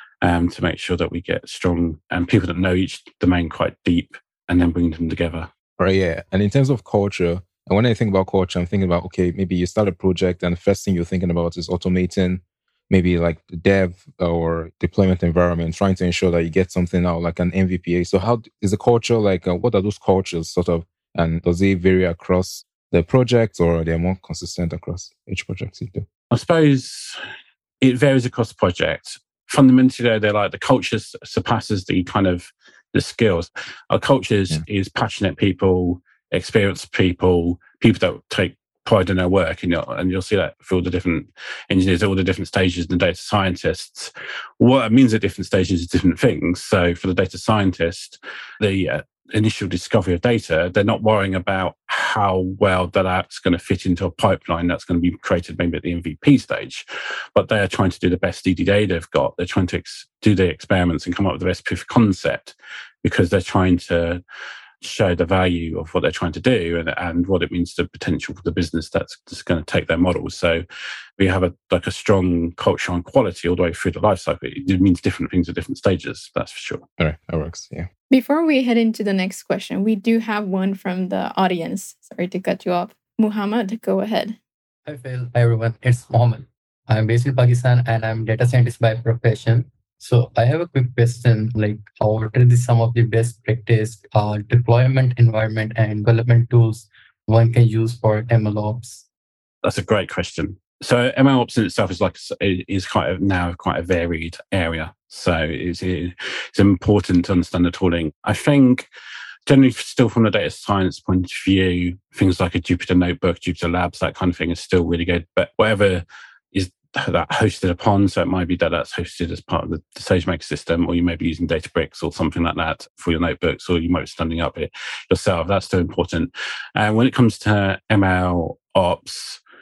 um, to make sure that we get strong and people that know each domain quite deep, and then bring them together. Right. Yeah. And in terms of culture, and when I think about culture, I'm thinking about okay, maybe you start a project, and the first thing you're thinking about is automating maybe like the dev or deployment environment, trying to ensure that you get something out like an MVPA. So, how is the culture like? Uh, what are those cultures sort of, and does it vary across the projects, or are they more consistent across each project you do? I suppose it varies across the project. Fundamentally, they're like the culture surpasses the kind of the skills. Our cultures yeah. is passionate people, experienced people, people that take pride in their work, and you'll, and you'll see that for all the different engineers, all the different stages, and the data scientists. What it means at different stages is different things. So for the data scientist, the uh, initial discovery of data, they're not worrying about how well that app's going to fit into a pipeline that's going to be created maybe at the MVP stage. But they are trying to do the best EDA they've got. They're trying to ex- do the experiments and come up with the best proof of concept because they're trying to show the value of what they're trying to do and, and what it means to the potential for the business that's just going to take their models. So we have a like a strong culture on quality all the way through the life cycle. It means different things at different stages, that's for sure. All right, that works. Yeah. Before we head into the next question, we do have one from the audience. Sorry to cut you off. Muhammad, go ahead. Hi Phil. Hi everyone. It's Mohammed. I'm based in Pakistan and I'm data scientist by profession. So I have a quick question, like how what are the, some of the best practice uh, deployment environment and development tools one can use for MLOps? That's a great question. So MLOps in itself is like is quite a, now quite a varied area. So it's it's important to understand the tooling. I think generally still from the data science point of view, things like a Jupyter Notebook, Jupyter Labs, that kind of thing is still really good. But whatever that hosted upon. So it might be that that's hosted as part of the, SageMaker system, or you may be using Databricks or something like that for your notebooks, or you might be standing up it yourself. That's still important. And when it comes to ML ops,